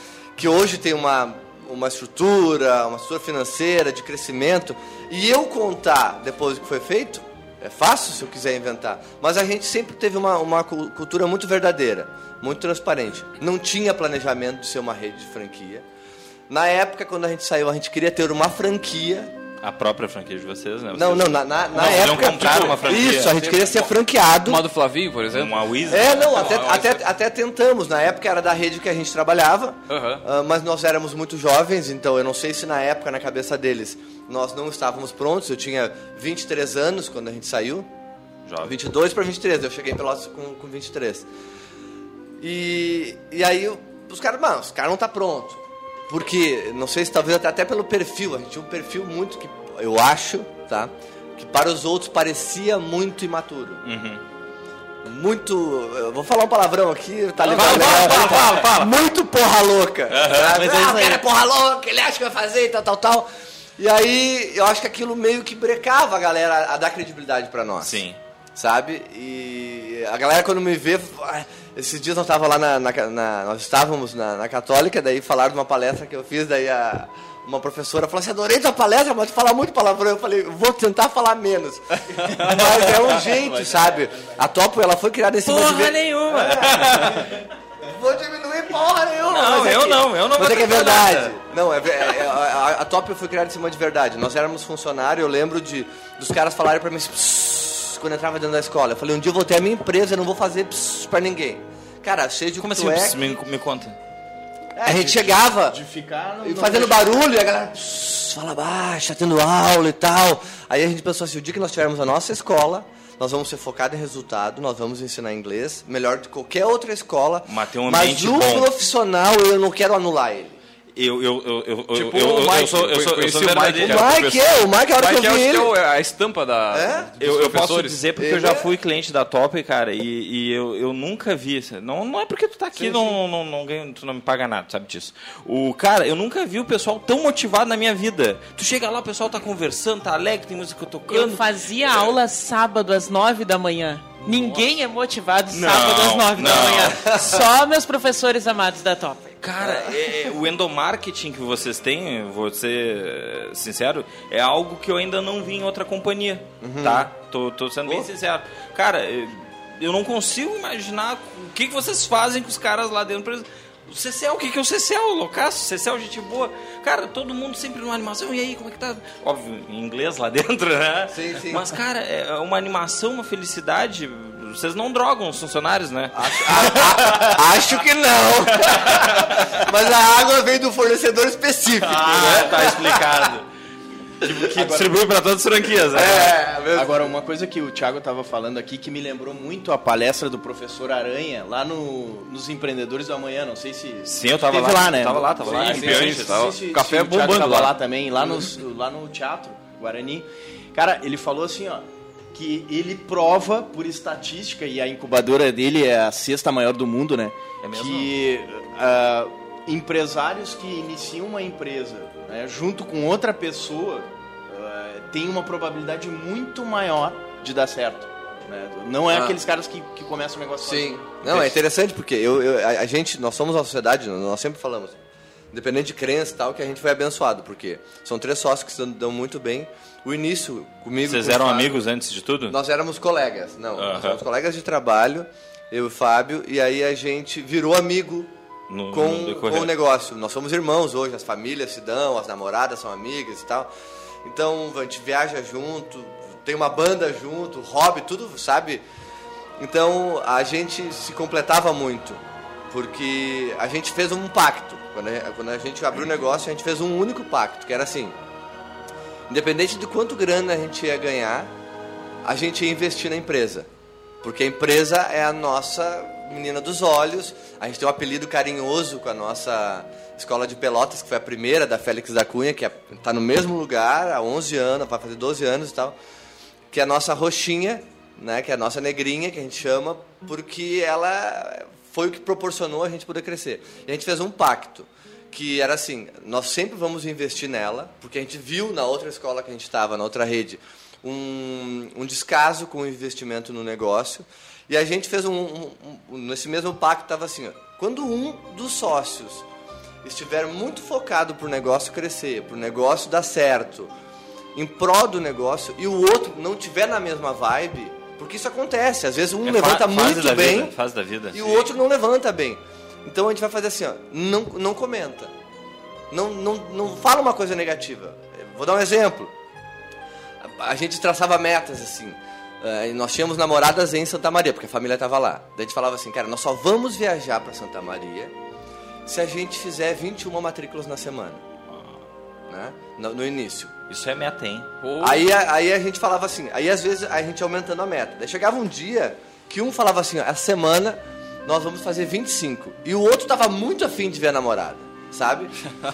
que hoje tem uma, uma estrutura, uma estrutura financeira, de crescimento, e eu contar depois do que foi feito, é fácil se eu quiser inventar. Mas a gente sempre teve uma, uma cu- cultura muito verdadeira, muito transparente. Não tinha planejamento de ser uma rede de franquia. Na época, quando a gente saiu, a gente queria ter uma franquia A própria franquia de vocês, né? não, Vocês- não, na, na, na Não, iam época. comprar uma franquia. Isso, a gente queria ser franqueado. Uma do Flavinho, por exemplo. Uma Wiz. É, não, até, Não, até, até tentamos. Na época era da rede que a gente trabalhava, ah, mas nós éramos muito jovens, então eu não sei se na época, na cabeça deles, nós não estávamos prontos. Eu tinha 23 anos quando a gente saiu. Jovem. 22 para 23, eu cheguei em Pelotas com, com 23. E, e aí eu- os caras, mano, os caras não tá pronto. Porque, não sei se talvez até, até pelo perfil, a gente tinha um perfil muito que, eu acho, tá? Que para os outros parecia muito imaturo. Muito. Eu vou falar um palavrão aqui, tá ligado? fala, fala, fala, fala. Muito porra louca. mas é ah, isso o cara é porra louca, ele acha que vai fazer e tal, tal, tal. E aí, eu acho que aquilo meio que brecava a galera a dar credibilidade pra nós Sim. sabe? E a galera quando me vê, ah, esses dias nós tava lá na, na- na- nós estávamos na, na Católica, daí falaram de uma palestra que eu fiz, daí a, uma professora falou assim, adorei tua palestra, mas tu fala muito palavrão. Eu falei, vou tentar falar menos. mas é um jeito, sabe? A Topo, ela foi criada em cima de... Porra ver- nenhuma. Vou diminuir porra nenhuma. Não, é eu que- não, eu não Mas vou é que é verdade. nada. Não, é, é- é- a, a Top foi criada em cima de verdade. Nós éramos funcionários, eu lembro de dos caras falarem pra mim assim, "Psss", quando eu entrava dentro da escola. Eu falei, um dia eu vou ter a minha empresa, eu não vou fazer psss pra ninguém. Cara, cheio de Como assim? cueca. Me, me conta. A gente chegava De ficar... e no- fazendo barulho, e a galera "Psss, fala baixo, tá tendo aula e tal. Aí a gente pensou assim, o dia que nós tivermos a nossa escola, nós vamos ser focados em resultado, nós vamos ensinar inglês, melhor do que qualquer outra escola. Mas tem um mas no bom. profissional eu não quero anular ele. Eu, eu, eu, eu, Tipo eu, o eu, eu Mike, sou, eu sou, eu sou o Mike, verdadeiro. Era O Mike é, o Mike, a hora Mike que é, eu vi acho que ele... é é a estampa da, É? Eu, eu posso dizer porque Ele eu já é- fui cliente da Top, cara, e, e eu, eu nunca vi. Não, não é porque tu tá aqui, não, Não, não, ganha- tu não me paga nada, sabe disso. O cara, eu nunca vi o pessoal tão motivado na minha vida. Tu chega lá, o pessoal tá conversando, tá alegre, tem música Eu tocando. fazia aula sábado às nove da manhã. Ninguém é motivado Não, sábado às nove da não. manhã. Só meus professores amados da Top. Cara, é- é- o endomarketing que vocês têm, vou ser eh, sincero, é algo que eu ainda não vi em outra companhia, tá? Tô, tô sendo bem sincero. Cara, eh, eu não consigo imaginar o que, que vocês fazem com os caras lá dentro. O CCL, o que, que é o CCL? Loucaço, CCL, gente boa. Cara, todo mundo sempre numa animação. E aí, como é que tá? Óbvio, em inglês lá dentro, né? Sim, sim. Mas, cara, é uma animação, uma felicidade. Vocês não drogam os funcionários, né? Acho que não. Mas a água vem do fornecedor específico, Ah, né? tá explicado. Que que distribui para todas as franquias, né? É, mesmo. Agora, uma coisa que o Thiago estava falando aqui que me lembrou muito a palestra do professor Aranha lá no, nos Empreendedores do Amanhã. Não sei se. Sim, eu tava Teve lá. lá, né? Tava lá, tava lá. Sim, em sim, sim, Não tava- se- café se Thiago bombando tava lá. lá também, lá, nos, lá no teatro Guarani. Cara, ele falou assim, ó, que ele prova por estatística, e a incubadora dele é a sexta maior do mundo, né? É mesmo? Que ah, empresários que iniciam uma empresa né, junto com outra pessoa ah, tem uma probabilidade muito maior de dar certo. né? Não é Ah. aqueles caras que, que começam o negócio Sim. sozinho. Não, é interessante porque eu, eu- a, a gente, nós somos uma sociedade, nós sempre falamos, independente de crença e tal, que a gente foi abençoado, porque são três sócios que se dão, dão muito bem. O início, comigo... Vocês com eram Fábio, amigos antes de tudo? Nós éramos colegas, não, Aham. nós éramos colegas de trabalho, eu e o Fábio, e aí a gente virou amigo No- no com, decorrer. com o negócio. Nós somos irmãos hoje, as famílias se dão, as namoradas são amigas e tal. Então a gente viaja junto, tem uma banda junto, hobby, tudo, sabe? Então a gente se completava muito, porque a gente fez um pacto. Quando a, quando a gente abriu o negócio, a gente fez um único pacto, que era assim: independente de quanto grana a gente ia ganhar, a gente ia investir na empresa. Porque a empresa é a nossa menina dos olhos. A gente tem um apelido carinhoso com a nossa escola de Pelotas, que foi a primeira da Félix da Cunha, que está no mesmo lugar há 11 anos, vai fazer 12 anos e tal. Que é a nossa roxinha, né, que é a nossa negrinha, que a gente chama, porque ela foi o que proporcionou a gente poder crescer. E a gente fez um pacto, que era assim, nós sempre vamos investir nela, porque a gente viu na outra escola que a gente estava, na outra rede, um, um descaso com o investimento no negócio. E a gente fez um, um- um- nesse mesmo pacto estava assim, ó, quando um dos sócios estiver muito focado para o negócio crescer, para o negócio dar certo, em prol do negócio, e o outro não tiver na mesma vibe, porque isso acontece, às vezes um É levanta muito bem Vida, fase da vida. e o outro não levanta bem. Então a gente vai fazer assim, ó, não, não comenta. Não, não, não fala uma coisa negativa. Vou dar um exemplo. A gente traçava metas assim. Eh, nós tínhamos namoradas em Santa Maria, porque a família estava lá. Daí a gente falava assim, cara, nós só vamos viajar para Santa Maria se a gente fizer 21 matrículas na semana. Né? No, no início. Isso é meta, hein? Pô, Aí, a- aí a gente falava assim, aí às vezes a gente aumentando a meta. Daí chegava um dia que um falava assim, ó, essa semana nós vamos fazer 25. E o outro tava muito afim de ver a namorada, sabe?